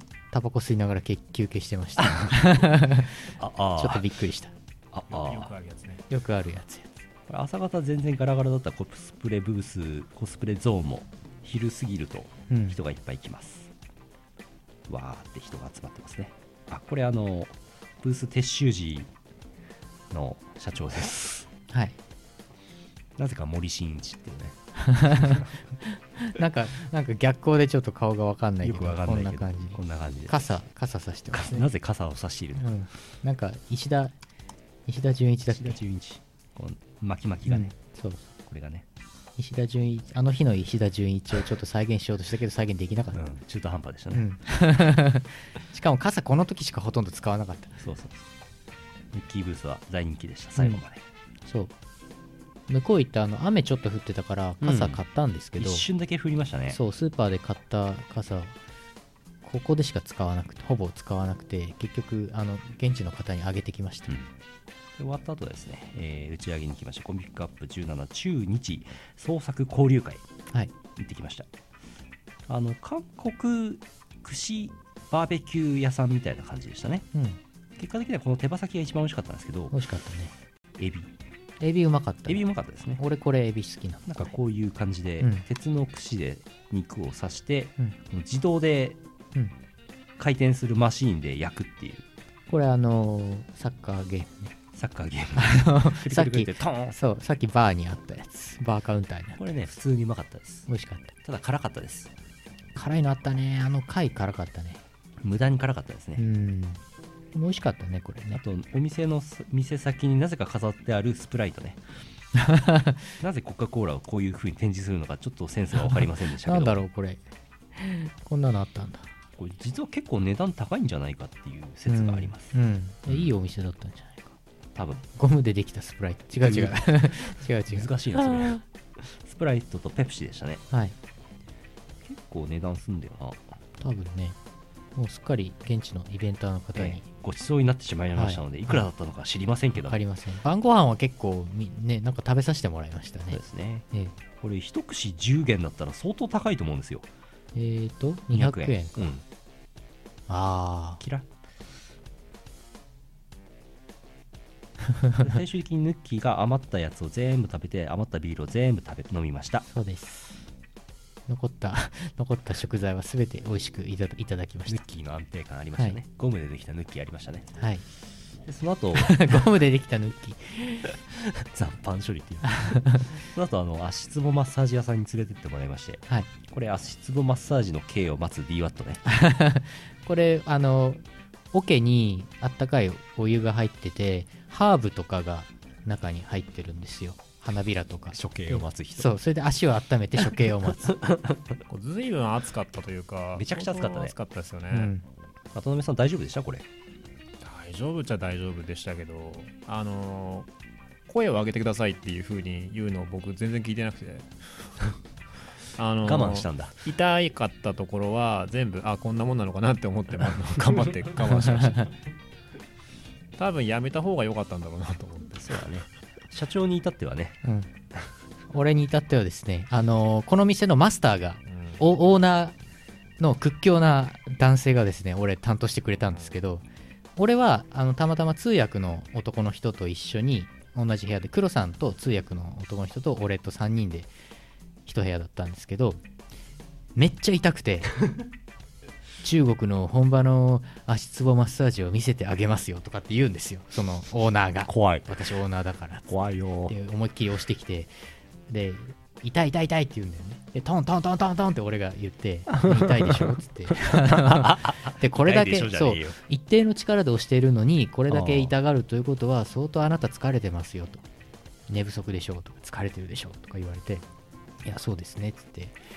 タバコ吸いながらけ休憩してま した。ああちょっとびっくりした。あよくよあくあるやつね。よくあるやつや。これ朝方全然ガラガラだったコスプレブースコスプレゾーンも昼過ぎるとうん人がいっぱい来ます、わーって人が集まってますねあこれあのブース撤収時の社 長です はい。なぜか森進一っていうねなんか、なんか逆光でちょっと顔がわかんないよけど、くわかんないこけどんな感じこんな感じで。で傘、傘さしてますなね。ぜ傘を差しているのうかん。なんか、石田、石田純一だっ石け田純一この巻き巻きがね、うんそう。これがね、石田純一、あの日の石田純一をちょっと再現しようとしたけど、再現できなかっうた。ん、中途半端でしたうね、ん。 しかも傘この時しかほとんど使わなかった。そうそうそうミッキーブースは大人気でした最後まで、そう。向こう行ったあの雨ちょっと降ってたから傘買ったんですけど、一瞬だけ振りましたねそうスーパーで買った傘をここでしか使わなくてほぼ使わなくて結局あの現地の方にあげてきました、うんで終わった後ですね、えー打ち上げに来ましたコミックアップ17中日創作交流会はい行ってきましたあの韓国串バーベキュー屋さんみたいな感じでしたねうん結果的にはこの手羽先が一番美味しかったんですけど美味しかったねエビエビうまかったエビうまかったですね俺これエビ好きななんかこういう感じで、うん鉄の串で肉を刺して、うん自動でうん回転するマシーンで焼くっていうこれあのーサッカーゲームねサッカーゲームくさっるくるくるきってトーンそうさっきバーにあったやつバーカウンターにあったこれね普通にうまかったです美味しかったただ辛かったです辛いのあったねあの貝辛かったね無駄に辛かったですね、うんでも美味しかったねこれあねとお店のす店先になぜか飾ってあるスプライ トねなぜコカ・コーラをこういう風に展示するのかちょっとセンスが分かりませんでしたけなどんだろうこれこんなのあったんだこれ実は結構値段高いんじゃないかっていう説があります、うん、うんいいお店だったんじゃないか多分ゴムでできたスプライト違う違う 違う違う難しいなそれスプライトとペプシでしたねはい結構値段すんだよな、多分ねもうすっかり現地のイベンターの方えにえごちそうになってしまいましたので、はいい、くらだったのか知りませんけど、分かりません晩ご飯は結構みねなんか食べさせてもらいましたそうねですねえこれ一串10元だったら相当高いと思うんですよええーと200円うんあキラ 最終的にヌッキーが余ったやつを全部食べて余ったビールを全部食べ飲みましたあそうです残った 残った食材は全て美味しくいたいただきましヌたッキーの安定感ありましたね、はいゴムでできたヌッキーありましたね はいでその 後ゴムでできたヌッキー残飯処理っていうその後あの足つぼマッサージ屋さんに連れてってもらいましてはいこれ足つぼマッサージの刑を待つ DWAT ねこれあの桶にあったかいお湯が入っててハーブとかが中に入ってるんですよ花びらとか処刑を待つ人そうそれで足を温めて処刑を待つ、こう随分暑かったというかめちゃくちゃ暑かったね相当暑かったですよね、 うん、渡辺さん大丈夫でしたこれ大丈夫っちゃ大丈夫でしたけどあのー声を上げてくださいっていう風に言うのを僕全然聞いてなく てあのー我慢したんだ痛かったところは全部あこんなもんなのかなって思ってあの頑張 って我慢しました多分やめた方が良かったんだろうなと思ってそうだね社長に至ってはねうん、俺に至ってはですねあのこの店のマスターがうんおオーナーの屈強な男性がですね俺担当してくれたんですけど俺はあのたまたま通訳の男の人と一緒に同じ部屋で黒さんと通訳の男の人と俺と3人で一部屋だったんですけどめっちゃ痛くて中国の本場の足つぼマッサージを見せてあげますよとかって言うんですよそのオーナーが怖い私オーナーだからっつって怖いよで思いっきり押してきてで痛い痛い痛いって言うんだよねでトントントントントンって俺が言って痛いでしょっつって でこれだけ痛いでしょじゃそねうえよ一定の力で押しているのにこれだけ痛がるということは相当あなた疲れてますよと寝不足でしょうとか疲れてるでしょうとか言われていやそうですねっつって